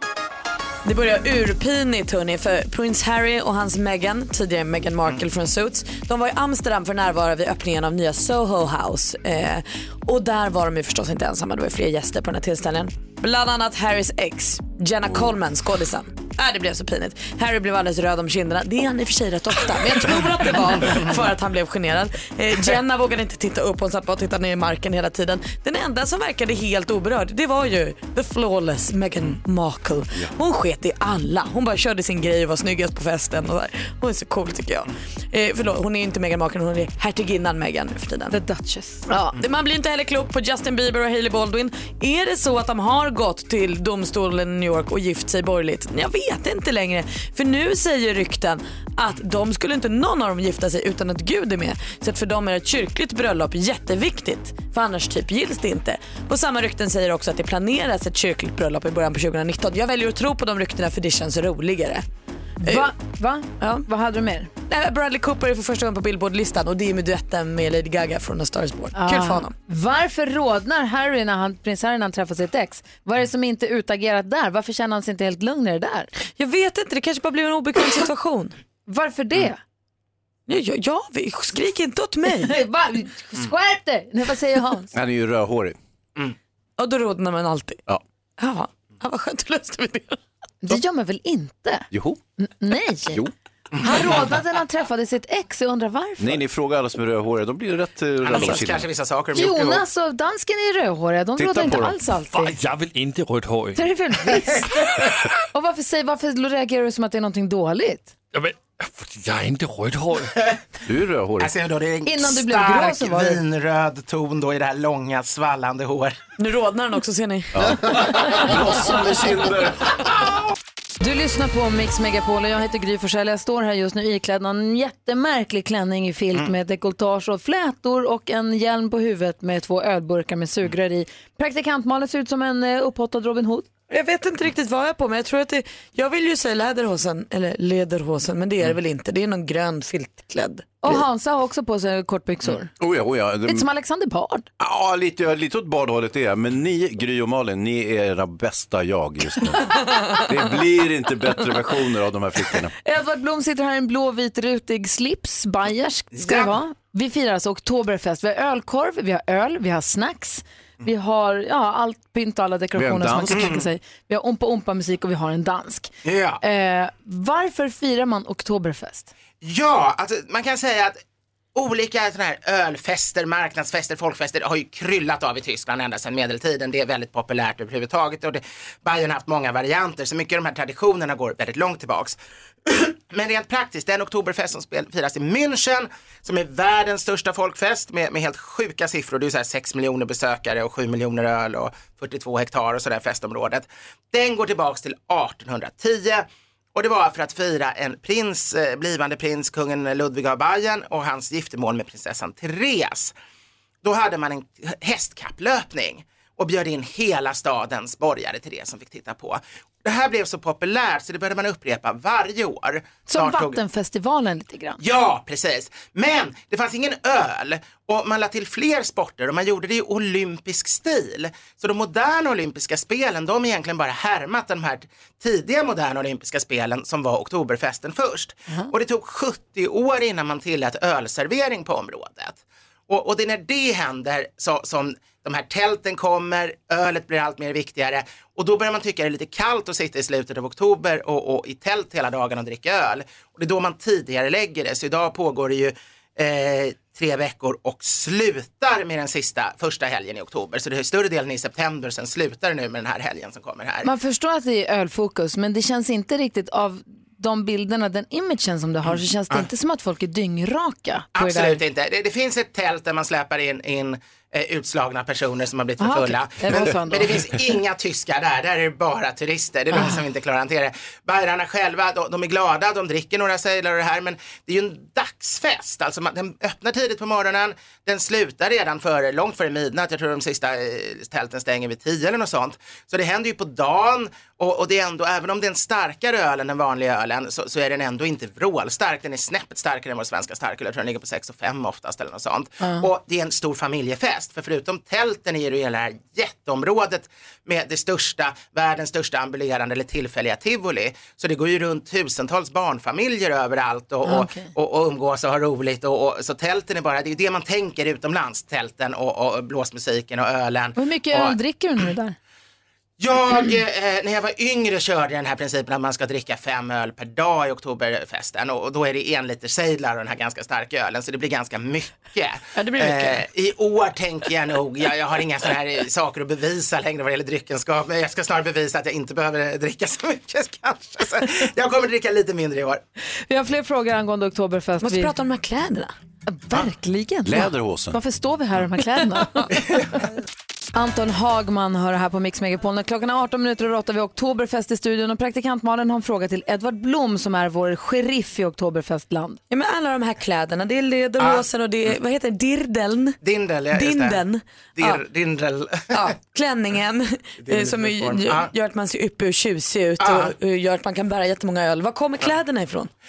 Det börjar urpinigt hörni för Prince Harry och hans Meghan, tidigare Meghan Markle från Suits, de var i Amsterdam för att närvara vid öppningen av nya Soho House. Eh, och där var de ju förstås inte ensamma, det var fler gäster på den här tillställningen. Bland annat Harrys ex, Jenna Coleman, skådisen. Äh, det blev så pinigt. Harry blev alldeles röd om kinderna. Det är han i och för sig rätt ofta. Men jag tror att det var för att han blev generad. Eh, Jenna vågade inte titta upp. Hon satt bara och tittade ner i marken hela tiden. Den enda som verkade helt oberörd, det var ju the flawless Meghan Markle. Hon sket i alla. Hon bara körde sin grej och var snyggast på festen. Och där. Hon är så cool tycker jag. Eh, förlåt, hon är ju inte Meghan Markle, hon är hertiginnan Meghan nu för tiden. The Duchess. Ja, det- man blir inte heller klok på Justin Bieber och Hailey Baldwin. Är det så att de har gått till domstolen i New York och gift sig borgerligt? Jag vet inte längre. För nu säger rykten att de skulle inte någon av dem gifta sig utan att Gud är med. Så att för dem är ett kyrkligt bröllop jätteviktigt. För annars typ gills det inte. Och samma rykten säger också att det planeras ett kyrkligt bröllop i början på 2019. Jag väljer att tro på de ryktena för det känns roligare. Va? Va? Vad hade du mer? Nej, Bradley Cooper är för första gången på Billboard-listan och det är med duetten med Lady Gaga från A Star is Born. Kul Ah. för honom. Varför rodnar Harry när han, prins Harry när han träffar sitt ex? Vad är det som inte är utagerat där? Varför känner han sig inte helt lugn i det där? Jag vet inte, det kanske bara blev en obekväm situation. Varför det? Ja, ja, ja skrik inte åt mig. Skärp dig! Nej, vad säger Hans? Han är ju rödhårig. Och då rodnar man alltid. Ja. Ja, ja vad skönt, då löste vi det. Det gör man väl inte? Jo. Nej. Jo. Han rodnade när han träffade sitt ex. Jag undrar varför. Nej, ni frågar alla som är rödhåriga. De blir rätt eh, killar. kanske vissa saker. Jonas och dansken är rödhåriga. De rodnar inte alls alltid. Jag vill inte rödhårig. Det är väl visst. Och varför, säger, varför reagerar du som att det är någonting dåligt? Ja, men, jag är inte rödhårig. Du är rödhårig. Alltså, då, det är en Innan du blev grå stark så var det- vinröd ton då i det här långa svallande hår. Nu rodnar han också ser ni. Blossande kinder. Du lyssnar på Mix Megapol och jag heter Gry Forssell. Jag står här just nu iklädd en jättemärklig klänning i filt Mm. med dekolletage och flätor och en hjälm på huvudet med två ölburkar med sugrör i. Praktikant-Malin ser ut som en uh, upphottad Robin Hood. Jag vet inte riktigt vad jag är på men jag tror att det, jag vill ju säga läderhosen, eller lederhosen men det är det väl inte. Det är någon grön filtklädd. Och Hansa har också på sig kortbyxor. Oh ja, oh ja. Lite som Alexander Bard. Ja, lite, lite åt badhållet är jag. Men ni, Gry och Malin, ni är era bästa jag just nu. Det blir inte bättre versioner av de här flickorna. Edvard Blom sitter här i en blå vit rutig slips, bayersk ska det vara. Vi firar alltså Oktoberfest. Vi har ölkorv, vi har öl, vi har snacks, vi har ja, allt pynt och alla dekorationer som man kan tänka sig. Vi har ompa ompa musik och vi har en dansk. Ja. Eh, varför firar man Oktoberfest? Ja, alltså, man kan säga att olika såna här ölfester, marknadsfester, folkfester har ju kryllat av i Tyskland ända sedan medeltiden. Det är väldigt populärt överhuvudtaget och det, Bayern har haft många varianter så mycket av de här traditionerna går väldigt långt tillbaks. Men rent praktiskt, den oktoberfest som firas i München som är världens största folkfest med, med helt sjuka siffror. Det är så här 6 miljoner besökare och 7 miljoner öl och 42 hektar och sådär festområdet. Den går tillbaks till 1810 och det var för att fira en prins, eh, blivande prins, kungen Ludvig av Bayern och hans giftermål med prinsessan Therese. Då hade man en hästkapplöpning och bjöd in hela stadens borgare till det som fick titta på. Det här blev så populärt så det började man upprepa varje år. Som Snart tog- Vattenfestivalen lite grann. Ja, precis. Men det fanns ingen öl och man lade till fler sporter och man gjorde det i olympisk stil. Så de moderna olympiska spelen, de har egentligen bara härmat de här tidiga moderna olympiska spelen som var oktoberfesten först. Och det tog 70 år innan man tillät ölservering på området. Och, och det är när det händer så, som de här tälten kommer, ölet blir allt mer viktigare och då börjar man tycka det är lite kallt att sitta i slutet av oktober och, och i tält hela dagen och dricka öl. Och det är då man tidigare lägger det. Så idag pågår det ju eh, tre veckor och slutar med den sista, första helgen i oktober. Så det är större delen i september, sen slutar det nu med den här helgen som kommer här. Man förstår att det är ölfokus men det känns inte riktigt av de bilderna, den imagen som du har så känns det inte som att folk är dyngraka. på det. Absolut inte. Det, det finns ett tält där man släpar in, in eh, utslagna personer som har blivit för fulla. så Men, men det finns inga tyskar där, där är det bara turister. Det är de som inte klarar att hantera det. Bayrarna själva, de, de är glada, de dricker några sejlar och det här, men det är ju en dagsfest. Alltså man, den öppnar tidigt på morgonen, den slutar redan före, långt före midnatt. Jag tror de sista eh, tälten stänger vid tio eller något sånt. Så det händer ju på dagen och, och det är ändå, även om det är en starkare öl än den vanliga ölen så, så är den ändå inte vrålstark. Den är snäppet starkare än vår svenska starköl. Jag tror den ligger på 6 och 5 oftast eller något sånt. Ja. Och det är en stor familjefest. För förutom tälten är det ju hela det här jätteområdet med det största, världens största ambulerande eller tillfälliga tivoli. Så det går ju runt tusentals barnfamiljer överallt och, och, Okej. och, och umgås och ha roligt. Och, och, så tälten är bara, det är ju det man tänker utomlands, tälten och, och blåsmusiken och ölen. Och Hur mycket och, öl dricker du nu där? Jag, eh, när jag var yngre körde jag den här principen att man ska dricka fem öl per dag i oktoberfesten och, och då är det en liter sejdlar och den här ganska starka ölen så det blir ganska mycket. Ja, det blir mycket. Eh, I år tänker jag nog, jag, jag har inga sådana här eh, saker att bevisa längre vad det gäller dryckenskap men jag ska snarare bevisa att jag inte behöver dricka så mycket kanske. Så jag kommer dricka lite mindre i år. Vi har fler frågor angående Oktoberfest. Måste vi... prata om de här kläderna. Verkligen. Läderhosen. Varför står vi här i de här kläderna? Anton Hagman hör här på Mix Megapol. När Klockan är 18 minuter över 8 vid Oktoberfest i studion och praktikant Malin har en fråga till Edvard Blom som är vår sheriff i Oktoberfestland. Ja, men alla de här kläderna, det är lederhosen och det är, vad heter det, dirdeln? Dindel, ja, det. Dinden. Dir, Ja. Dindel. Ja, klänningen eh, som uniform. gör, att man ser uppe och tjusig ut Ja. och gör att man kan bära jättemånga öl. Var kommer kläderna ifrån?